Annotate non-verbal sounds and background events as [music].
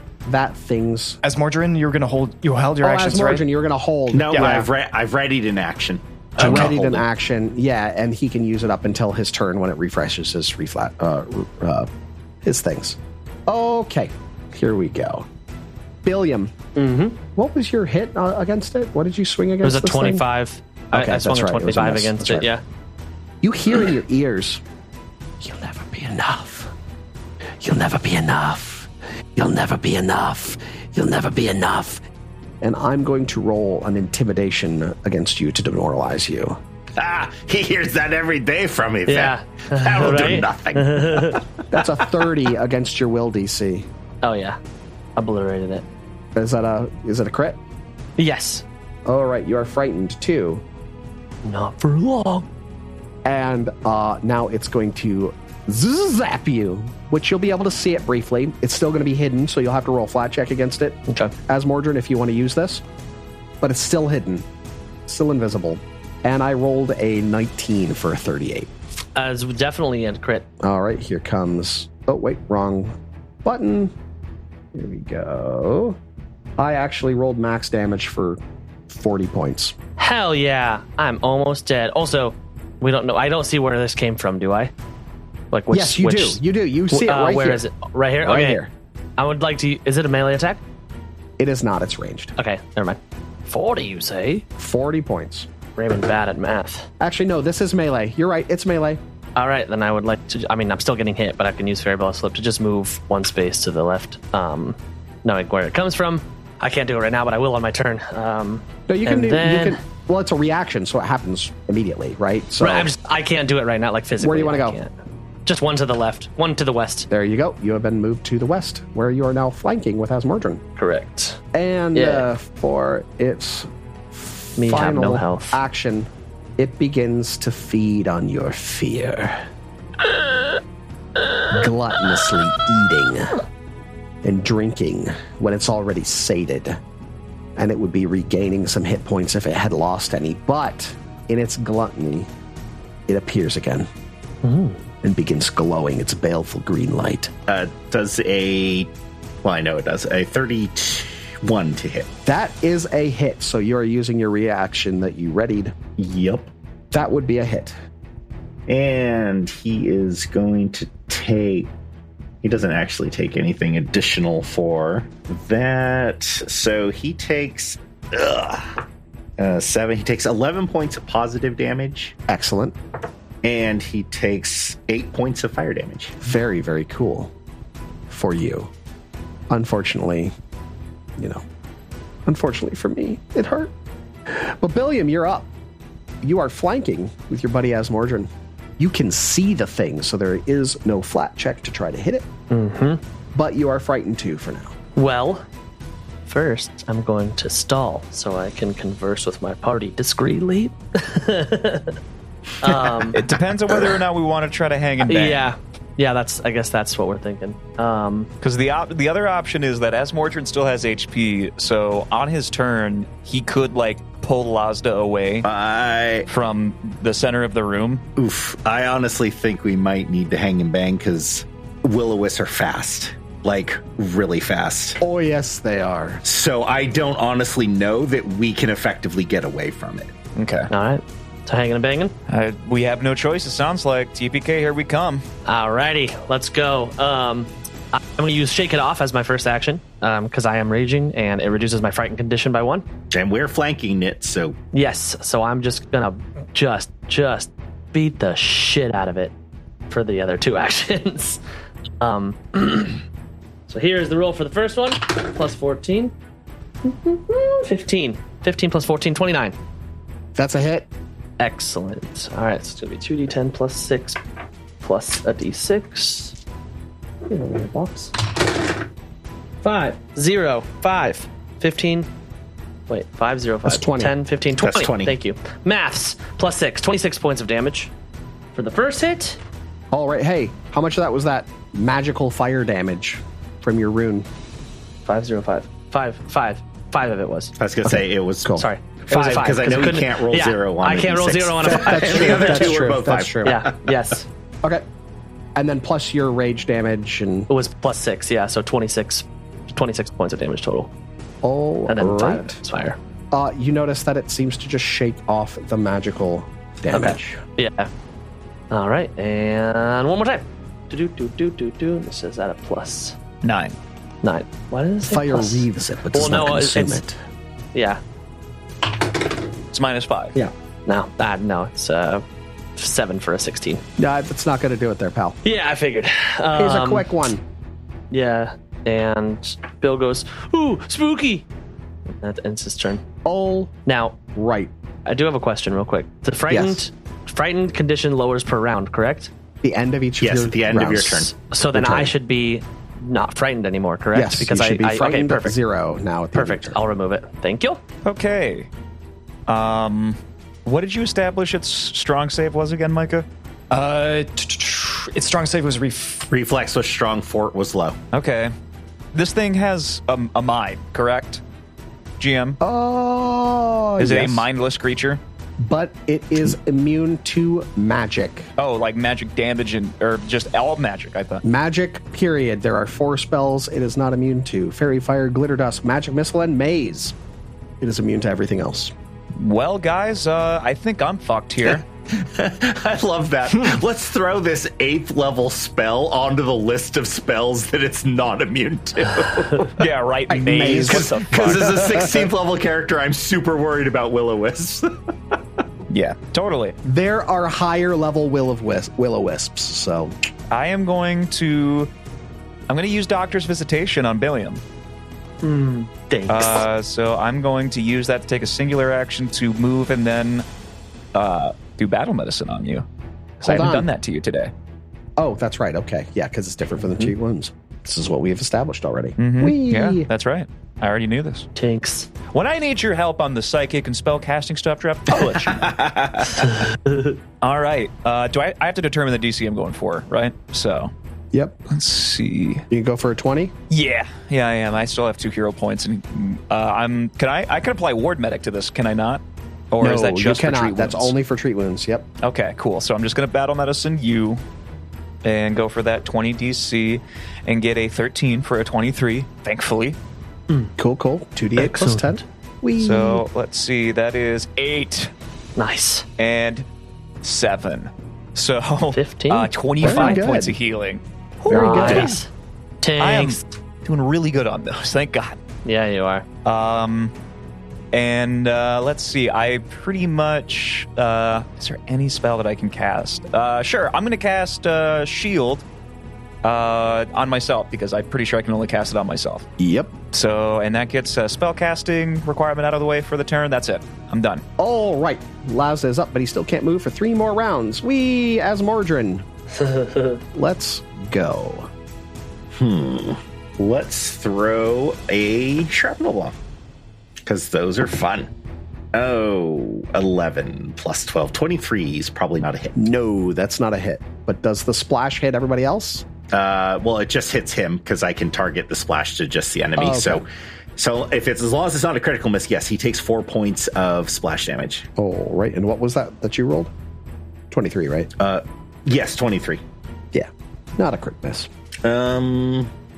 that thing's. As Mordrin, you're gonna hold. You held your Oh, as actions, Margin, right? you're going to hold. No, Yeah. but I've re- I've readied an action. Oh. I I'm not readied an holding. action. Yeah, and he can use it up until his turn when it refreshes his reflat, uh, uh, his things. Okay, here we go. Billiam, Mm-hmm. what was your hit uh, against it? What did you swing It was against? a this thing? 25. I, Okay, I swung that's a right, it was a 25 miss, against that's it. right. Yeah. You hear in your ears, You'll never be enough. You'll never be enough. You'll never be enough. You'll never be enough. And I'm going to roll an intimidation against you to demoralize you. Ah, he hears that every day from me. Yeah. That, that'll do Right? [laughs] nothing. That's a 30 against your will DC. Oh, yeah. Obliterated it. Is that a is that a crit? Yes. All right, you are frightened too. Not for long. and uh, now it's going to zap you, which you'll be able to see it briefly. It's still going to be hidden, so you'll have to roll a flat check against it. Okay. As Mordrin, if you want to use this, but it's still hidden, still invisible. And I rolled a 19 for a 38. As Uh, definitely a crit. All right, here comes. Oh, wait, wrong button. Here we go. I actually rolled max damage for 40 points. Hell yeah. I'm almost dead. Also, we don't know. I don't see where this came from, do I? Like, which. yes, you which, do. You do. You see it uh, right where here. is it? Right here? Right okay. here. I would like to. Is it a melee attack? It is not. It's ranged. Okay, never mind. 40, you say? 40 points. Raymond bad at math. Actually, no, this is melee. You're right, it's melee. All right, then I would like to. I mean, I'm still getting hit, but I can use Fairy Blast Flip to just move one space to the left, um, knowing where it comes from. I can't do it right now, but I will on my turn. Um, No, you can and do. then, You can, well, it's a reaction, so it happens immediately, right? So Right, I'm just, I can't do it right now, like physically. Where do you wanna I go? can't. Just one to the left, one to the west. there you go. You have been moved to the west, where you are now flanking with Asmordran. Correct. And Yeah. uh, for its Me final have no health. action, it begins to feed on your fear, gluttonously eating and drinking when it's already sated. And it would be regaining some hit points if it had lost any. But in its gluttony, it appears again Mm-hmm. and begins glowing its baleful green light. Uh, does a. Well, I know it does. A 31 to hit. That is a hit, so you're using your reaction that you readied. Yep. That would be a hit. And he is going to take. He doesn't actually take anything additional for that. So he takes. Ugh, uh, seven. He takes 11 points of positive damage, Excellent. and he takes eight points of fire damage. Very, very cool for you. Unfortunately, you know, unfortunately for me, it hurt. But Billiam, you're up. You are flanking with your buddy Asmordran. You can see the thing, so there is no flat check to try to hit it. Mm-hmm. But you are frightened too for now. Well, first, I'm going to stall so I can converse with my party discreetly. It depends on whether or not we want to try to hang and bang. Yeah. Yeah, that's. I guess that's what we're thinking. Um, Because the op- the other option is that Asmordran still has HP, so on his turn he could like pull Lazda away I from the center of the room. oof. I honestly think we might need to hang and bang because will-o-wisps are fast, like really fast. Oh, yes, they are. So I don't honestly know that we can effectively get away from it. Okay, all right. So hanging and banging. uh, we have no choice. It sounds like TPK. Here we come. Alrighty, let's go. Um, I'm going to use Shake It Off as my first action because I am raging and it reduces my frightened condition by one. And we're flanking it, so Yes, so I'm just going to just, just beat the shit out of it for the other two [laughs] actions. um, [clears throat] so here's the roll for the first one plus [laughs] 14. 15. 15 plus 14, 29. That's a hit. Excellent. All right, so it's going to be 2d10 plus 6 plus a d6. You know, in the box. 5, 0, 5, 15. Wait, 5, 0, 5. That's 20. 10, 15, 20. 20. Thank you. Maths, plus 6, 26 points of damage. For the first hit, All right. Hey, how much of that was that magical fire damage from your rune? 5, 0, 5. 5, 5. 5 of it was. I was gonna say Uh, it was Cool. Sorry. was a Five, five, 'cause I know you couldn't- can't roll yeah, zero on I a can't roll D6. zero on a [laughs] five. That's true. other that's two were true. both that's five. true. yeah, yes. Okay. And then plus your rage damage and It was plus 6, yeah, so 26, 26 points of damage total. oh, And then right. 5 is fire. Uh, you notice that it seems to just shake off the magical damage. Yeah. All right, and one more time. Do do do do do do. This is at a plus Nine. Nine. Why does it say Fire plus? wreathes it, but does Well, not no, it's- consume it's- it. Yeah. It's minus five. Yeah. No. Ah, no. It's uh, seven for a sixteen. No, that's not going to do it there, pal. Yeah, I figured. Here's a Um, quick one. Yeah. And Bill goes, "Ooh, spooky." And that ends his turn. All Now, right. I do have a question, real quick. The frightened, frightened condition lowers per round, correct? The end of each of Yes, your at the end of your rounds. turn. So then Return. I should be not frightened anymore, correct? Yes, you should be I, okay, frightened at perfect, zero now. At the end of perfect. your turn. I'll remove it. Thank you. Okay. Um, what did you establish its strong save was again, Micah? Uh, t- t- t- its strong save was ref. Reflex was strong, fort was [laughs] low. Okay. This thing has a, a mind, correct? GM? Oh, Is it yes. a mindless creature? But it is immune to magic. Oh, like magic damage and or just all magic, I thought. Magic, period. There are four spells it is not immune to Fairy Fire, Glitter Dust, Magic Missile, and Maze. It is immune to everything else. Well, guys, uh, I think I'm [laughs] fucked here. I love that. [laughs] Let's throw this eighth level spell onto the list of spells that it's not immune to. yeah, right, [laughs] maze. maze. What the fuck? Because as a 16th level character, I'm super worried about Will O [laughs] Wisps. Yeah, totally. There are higher level will of wisp, will o wisps, so I am going to. I'm going to use Doctor's Visitation on Billiam. Thanks. Uh, so I'm going to use that to take a singular action to move and then uh, do battle medicine on you. 'Cause I Hold haven't on. done that to you today. Oh, that's right. Okay. Yeah, because it's different from the two wounds. This is what we have established already. Whee! Mm-hmm. Yeah, that's right. I already knew this. Thanks. When I need your help on the psychic and spell casting stuff, drop I'll let you know. All right. Uh, do I, I have to determine the DC I'm going for, right? So Yep. let's see. You can go for a 20. Yeah, yeah, I am. I still have two hero points, and uh, I'm. Can I? I can apply ward medic to this. Can I not? Or is that just you for cannot. treat That's wounds? only for treat wounds. Yep. Okay, cool. So I'm just going to battle medicine you and go for that 20 DC and get a 13 for a 23, thankfully. Cool, cool. 2d8 plus 10. Whee! So let's see, that is 8 Nice. and 7. So [laughs] 15? Uh, 25 Very good. points of healing. Very good. nice. I am Thanks. doing really good on those, thank God. Yeah, you are. Um, and uh, let's see. I pretty much. Uh, is there any spell that I can cast? Uh, sure. I'm going to cast uh, Shield uh, on myself because I'm pretty sure I can only cast it on myself. Yep. So, and that gets uh, spell casting requirement out of the way for the turn. That's it. I'm done. All right. Lazda is up, but he still can't move for three more rounds. We as Mordrin. Let's go. Let's throw a shrapnel bomb. Because those are fun. Oh, 11 plus 12. 23 is probably not a hit. No, that's not a hit. But does the splash hit everybody else? Uh, well, it just hits him because I can target the splash to just the enemy. Oh, okay. So, so if it's as long as it's not a critical miss, yes, he takes four points of splash damage. All right. And what was that that you rolled? 23, right? Uh, yes, twenty three. yeah. Not a crit miss. Um,